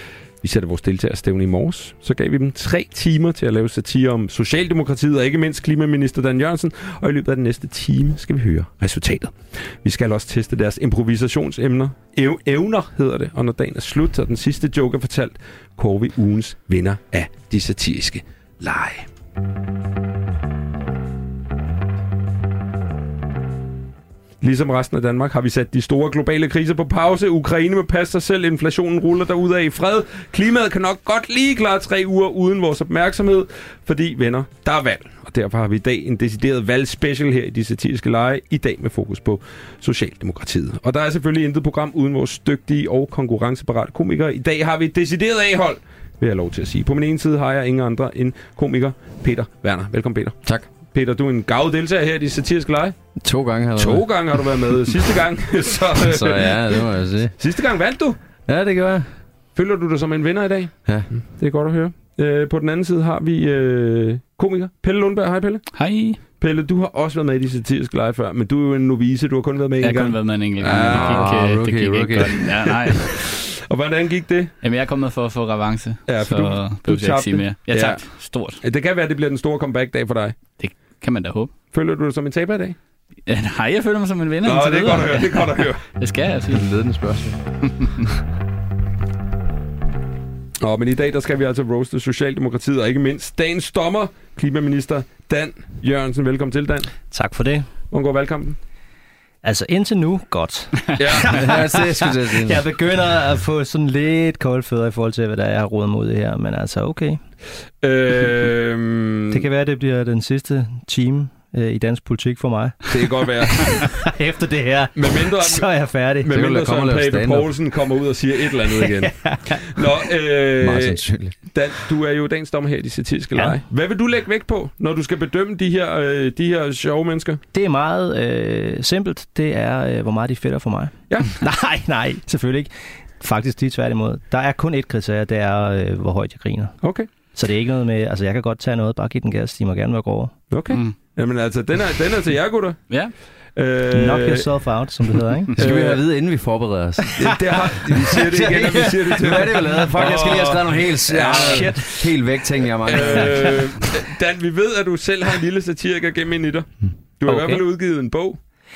Vi satte vores deltagere stævne i morges. Så gav vi dem tre timer til at lave satire om Socialdemokratiet og ikke mindst klimaminister Dan Jørgensen. Og i løbet af den næste time skal vi høre resultatet. Vi skal også teste deres improvisationsemner. Ev- evner hedder det. Og når dagen er slut og den sidste joke er fortalt, kårer vi ugens vinder af de satiriske lege. Ligesom resten af Danmark har vi sat de store globale kriser på pause. Ukraine må passe sig selv, inflationen ruller derudad i fred. Klimaet kan nok godt lige klare tre uger uden vores opmærksomhed, fordi venner, der er valg. Og derfor har vi i dag en decideret valgspecial her i de satiriske lege, i dag med fokus på Socialdemokratiet. Og der er selvfølgelig intet program uden vores dygtige og konkurrenceparate komikere. I dag har vi et decideret A-hold, vil jeg have lov til at sige. På min ene side har jeg ingen andre end komiker Peter Werner. Velkommen Peter. Tak. Peter, du er en gavet deltager her i de satiriske lege. To gange har To gange har du været med. Sidste gang, så, øh, Så ja, det må jeg sige. sidste gang vandt du. Ja, det gør jeg. Føler du dig som en vinder i dag? Ja. Det er godt at høre. Øh, på den anden side har vi øh, komiker Pelle Lundberg. Hej Pelle. Hej. Pelle, du har også været med i de satiriske lege før, men du er jo en novice. Du har kun været med Jeg en har kun gang. været med en enkelt gang. Ah, det gik, øh, rookie, det gik rookie. ikke godt. Ja, nej. Og hvordan gik det? Jamen, jeg er kommet for at få revanche, Ja, ja, for så du- du, du behøver jeg ikke sige tabte. mere. Jeg Ja. ja. tabte stort, Øh, Det kan være, at det bliver den store comeback-dag for dig. kan man da håbe. Føler du dig som en taber i dag? Ja, nej, jeg føler mig som en vinder. indtil det er videre. godt at høre. Det er godt at høre. Det skal jeg sige. Det ledende spørgsmål. Nå, men i dag der skal vi altså roaste Socialdemokratiet, og ikke mindst dagens dommer, klimaminister Dan Jørgensen. Velkommen til, Dan. Tak for det. Hvordan går valgkampen? Altså indtil nu, godt. Ja. ja, det skulle jeg sige. Jeg begynder at få sådan lidt kolde fødder i forhold til, hvad der er, jeg har rodet mod det her, men altså okay. øhm, Det kan være, det bliver den sidste time øh, i dansk politik for mig. det kan godt være. Efter det her, Med mindre, så er jeg færdig. med vil mindre der komme Søren og lave Pape stand-up. Poulsen kommer ud og siger et eller andet igen. Nå, Meget øh, sandsynligt. Dan, du er jo dagens dommer her i de satiriske ja. Ja. lege. Hvad vil du lægge vægt på, når du skal bedømme de her, øh, de her sjove mennesker? Det er meget øh, simpelt. Det er, øh, hvor meget de fedter for mig. Ja. nej, nej, selvfølgelig ikke. Faktisk lige tværtimod. Der er kun et kriterie, det er, øh, hvor højt jeg griner. Okay. Så det er ikke noget med, altså jeg kan godt tage noget, bare give den gas, de må gerne være grove. Okay. Mm. Mm. Jamen altså, den er, den er til jer, gutter. Ja, Øh, Knock yourself out, som det hedder, ikke? Det skal vi have at vide, inden vi forbereder os. det, det har, vi siger det igen, og vi siger det til Nu er det jo lavet. Fuck, jeg skal lige have skrevet nogle helt, Ja, shit. helt væk ting, jeg mangler. øh, Dan, vi ved, at du selv har en lille satiriker gennem en nitter. Mm. Du har okay. i Okay. hvert fald udgivet en bog.